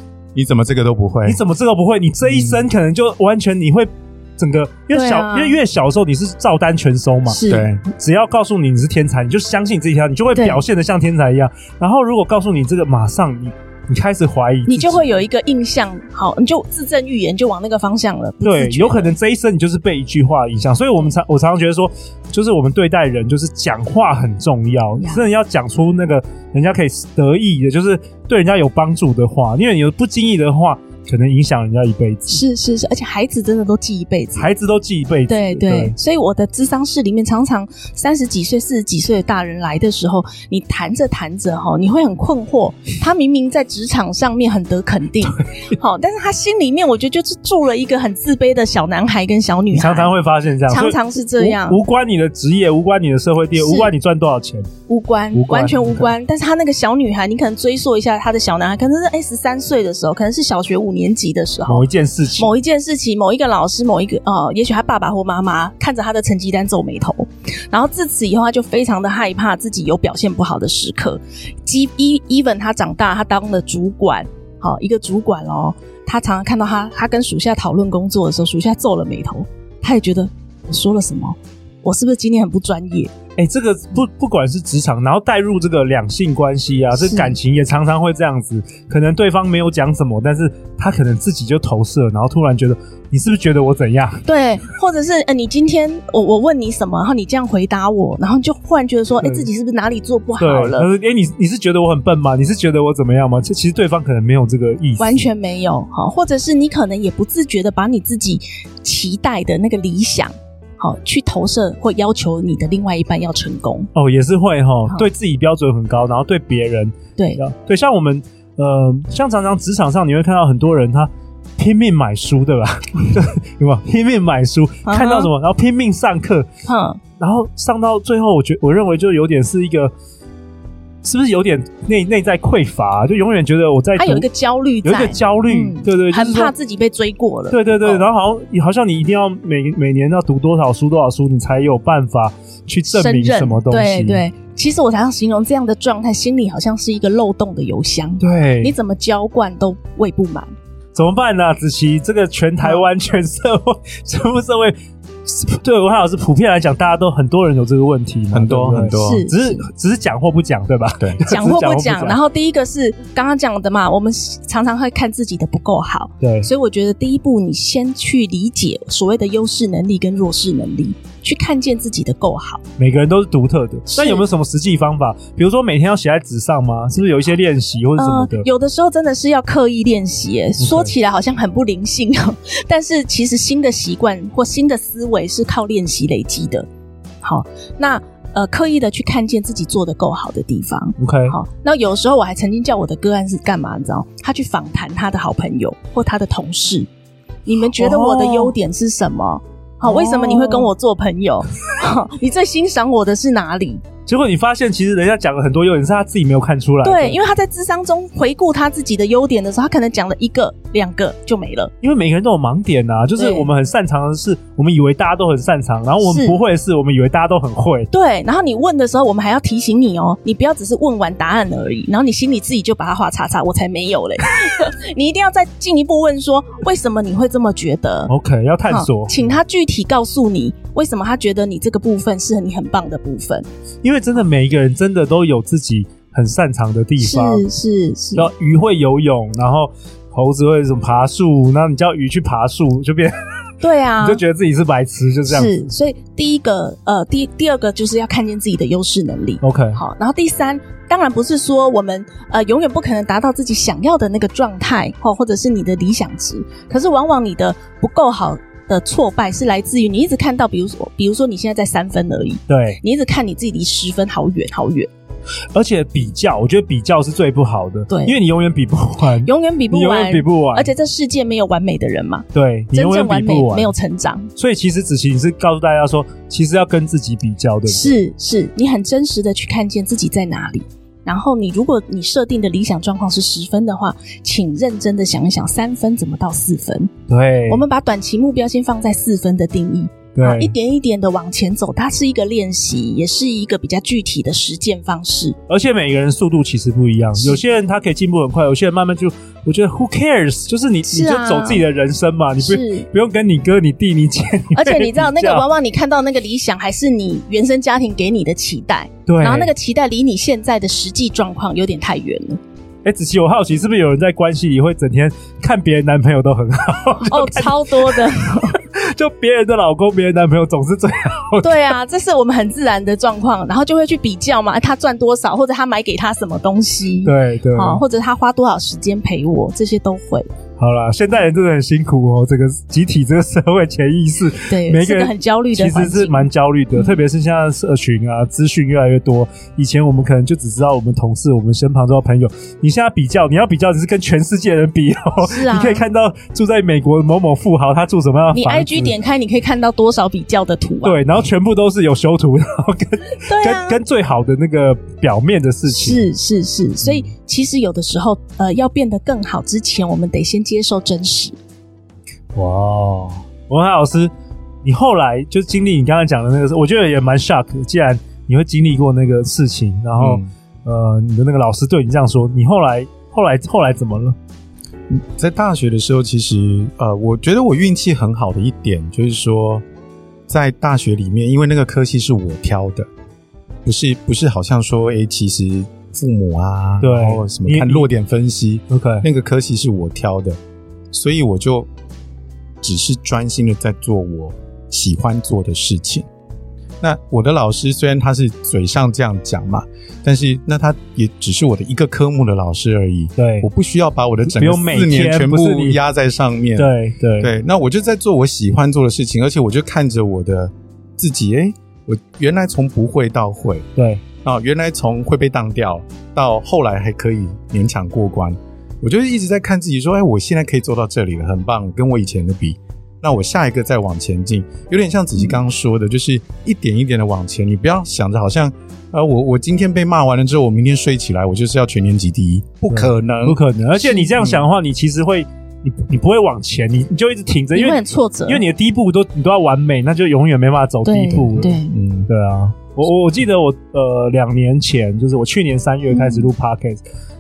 你怎么这个都不会？你怎么这个不会，你这一生嗯可能就完全你会整个，因为对小啊因为越小的时候你是照单全收嘛。是，对，只要告诉你你是天才，你就相信这一条，你就会对表现的像天才一样。然后如果告诉你这个，马上你你开始怀疑自己，你就会有一个印象，好，你就自证预言，就往那个方向了。不对自，觉有可能这一生你就是被一句话影响，所以我们常我常常觉得说，就是我们对待人就是讲话很重要，呀真的要讲出那个人家可以得意的，就是对人家有帮助的话，因为你有不经意的话，可能影响人家一辈子，是是是，而且孩子真的都记一辈子。孩子都记一辈子。对对，所以我的智商室里面，常常三十几岁、四十几岁的大人来的时候，你谈着谈着哈，你会很困惑。他明明在职场上面很得肯 定，好，但是他心里面，我觉得就是住了一个很自卑的小男孩跟小女你孩，常常会发现这样，常所以常是这样，无无关你的职业，无关你的社会地位，是无关你赚多少钱，无关，无关嗯完全无关。但是他那个小女孩，你可能追溯一下他的小男孩，可能是哎十三岁的时候，可能是小学五年级的时候某一。件事情，某一件事情，某一个老师，某一个呃，也许他爸爸或妈妈看着他的成绩单皱眉头，然后自此以后，他就非常的害怕自己有表现不好的时刻。即 e even 他长大，他当了主管，好、一个主管哦，他常常看到他，他跟属下讨论工作的时候，属下皱了眉头，他也觉得我说了什么，我是不是今天很不专业？哎、这个不不管是职场，然后带入这个两性关系啊，这是感情也常常会这样子。可能对方没有讲什么，但是他可能自己就投射，然后突然觉得你是不是觉得我怎样？ 对，或者是呃，你今天我我问你什么，然后你这样回答我，然后你就忽然觉得说，哎、对自己是不是哪里做不好对，了？但是哎、你你是觉得我很笨吗？你是觉得我怎么样吗？这其实对方可能没有这个意思，嗯完全没有好，或者是你可能也不自觉的把你自己期待的那个理想，好去投射或要求你的另外一半要成功。哦，也是会哈好，对自己标准很高，然后对别人对，对，像我们呃，像常常职场上你会看到很多人他。拼命买书，对吧？ 对，有没有拼命买书？啊哈看到什么，然后拼命上课，哼，然后上到最后，我觉我认为就有点是一个，是不是有点内内在匮乏啊、就永远觉得我在他有读一个焦虑在，有一个焦虑，嗯对对，就很是说怕自己被追过了。对对对，哦然后好像好像你一定要每每年要读多少书多少书，你才有办法去证胜明任什么东西。对对，其实我常常形容这样的状态，心里好像是一个漏洞的油箱，对你怎么浇灌都喂不满。怎么办呢、啊子琪，这个全台湾、嗯全社会、全部社会，对文海老师普遍来讲，大家都很多人有这个问题嘛，很对不多对很多，是只是只是讲或不讲，对吧？对 讲或不 只是讲，然后第一个是刚刚讲的嘛，我们常常会看自己的不够好，对所以我觉得第一步，你先去理解所谓的优势能力跟弱势能力，去看见自己的够好。每个人都是独特的。是那有没有什么实际方法？比如说每天要写在纸上吗？是不是有一些练习或者什么的？呃有的时候真的是要刻意练习耶，说起来好像很不灵性哦，但是其实新的习惯或新的思维是靠练习累积的。好，那呃，刻意的去看见自己做的够好的地方。 OK，好，那有时候我还曾经叫我的个案是干嘛？你知道，他去访谈他的好朋友或他的同事，你们觉得我的优点是什么？好，为什么你会跟我做朋友？你最欣赏我的是哪里？结果你发现其实人家讲了很多优点，是他自己没有看出来的。对，因因为他在智商中回顾他自己的优点的时候，他可能讲了一个、两个就没了。因为每个人都有盲点呐、就是对我们很擅长的事，我们以为大家都很擅长，然后我们是不会的事，我们以为大家都很会。对，然后你问的时候，我们还要提醒你哦，你不要只是问完答案而已，然后你心里自己就把它画叉叉，我才没有嘞。 你一定要再进一步问说，为什么你会这么觉得？ OK，要探好索，请他具体告诉你为什么他觉得你这个部分是你很棒的部分。因为真的每一个人真的都有自己很擅长的地方。是是是，然后鱼会游泳，然后猴子会什么爬树，那你叫鱼去爬树，就变、对啊 你就，觉得自己是白痴，就这样。是。所以第一个呃，第第二个就是要看见自己的优势能力。 OK，好，然后第三，当然不是说我们呃永远不可能达到自己想要的那个状态，哦或或者是你的理想值，可是往往你的不够好的挫败是来自于你一直看到，比如说，比如说你现在在三分而已，对，你一直看你自己离十分好远好远，而且比较，我觉得比较是最不好的，对因为你永远比不完，永远比你不永完远比，不完，而且这世界没有完美的人嘛，对你真永正远比完美不完没有。成长，所以其实子琪，你是告诉大家说，其实要跟自己比较，对不对？是是，你很真实的去看见自己在哪里。然后你如果你设定的理想状况是十分的话，请认真的想一想，三分怎么到四分？对，我们把短期目标先放在四分的定义，啊，一对，点一点的往前走，它是一个练习，也是一个比较具体的实践方式。而且每个人速度其实不一样，有些人他可以进步很快，有些人慢慢就，我觉得 who cares，就是你你是就啊走自己的人生嘛，你不是，不用跟你哥、你弟、你姐，而且你知道，那 个娃往娃，往你看到那个理想，还是你原生家庭给你的期待，对，然后那个期待离你现在的实际状况有点太远 了。哎，子琪，我好奇是不是有人在关系里会整天看别人男朋友都很好， 哦，超多的，就别人的老公、别人男朋友总是最好。对啊，这是我们很自然的状况，然后就会去比较嘛，哎他赚多少，或者他买给他什么东西，对对，啊，或者他花多少时间陪我，这些都会。好啦，现代人真的很辛苦哦，这个集体这个社会潜意识，对每是个个人很焦虑的其实环是境嗯蛮焦虑的，特别是现在社群啊，资讯越来越多。以前我们可能就只知道我们同事、我们身旁周遭朋友，你现在比较，你要比较，你是跟全世界人比哦。是啊你可以看到住在美国的某某富豪，他住什么样的你房 IG 子点开，你可以看到多少比较的图啊？对，然后全部都是有修图，然后跟对啊跟，跟最好的那个表面的事情。是是嗯是，所以其实有的时候，呃，要变得更好之前，我们得先接受真实。哇哦，文海老师，你后来就经历你刚刚讲的那个事，我觉得也蛮 shock 的。既然你会经历过那个事情，然后、嗯呃，你的那个老师对你这样说，你后来后来后来怎么了？在大学的时候，其实呃，我觉得我运气很好的一点就是说，在大学里面，因为那个科系是我挑的，不是不是好像说，诶，其实父母啊，对然后什么你看落点分析， OK，那个科系是我挑的，所以我就只是专心的在做我喜欢做的事情。那我的老师虽然他是嘴上这样讲嘛，但是那他也只是我的一个科目的老师而已。对我不需要把我的整个不用每四年天全不是部你压在上面。对对对，那我就在做我喜欢做的事情，而且我就看着我的自己，诶，我原来从不会到会，对啊，原来从会被当掉到后来还可以勉强过关，我就是一直在看自己说，哎，我现在可以做到这里了，很棒，跟我以前的比，那我下一个再往前进，有点像子琪刚刚说的，就是一点一点的往前，你不要想着好像，呃，我我今天被骂完了之后，我明天睡起来我就是要全年级第一，不可能，不可能。而且你这样想的话，你其实会，你你不会往前，你你就一直停着，你因会为很挫折，因为你的第一步都你都要完美，那就永远没办法走第一步对了。对，嗯，对啊，我我我记得我呃两年前，就是我去年三月开始录 podcast，、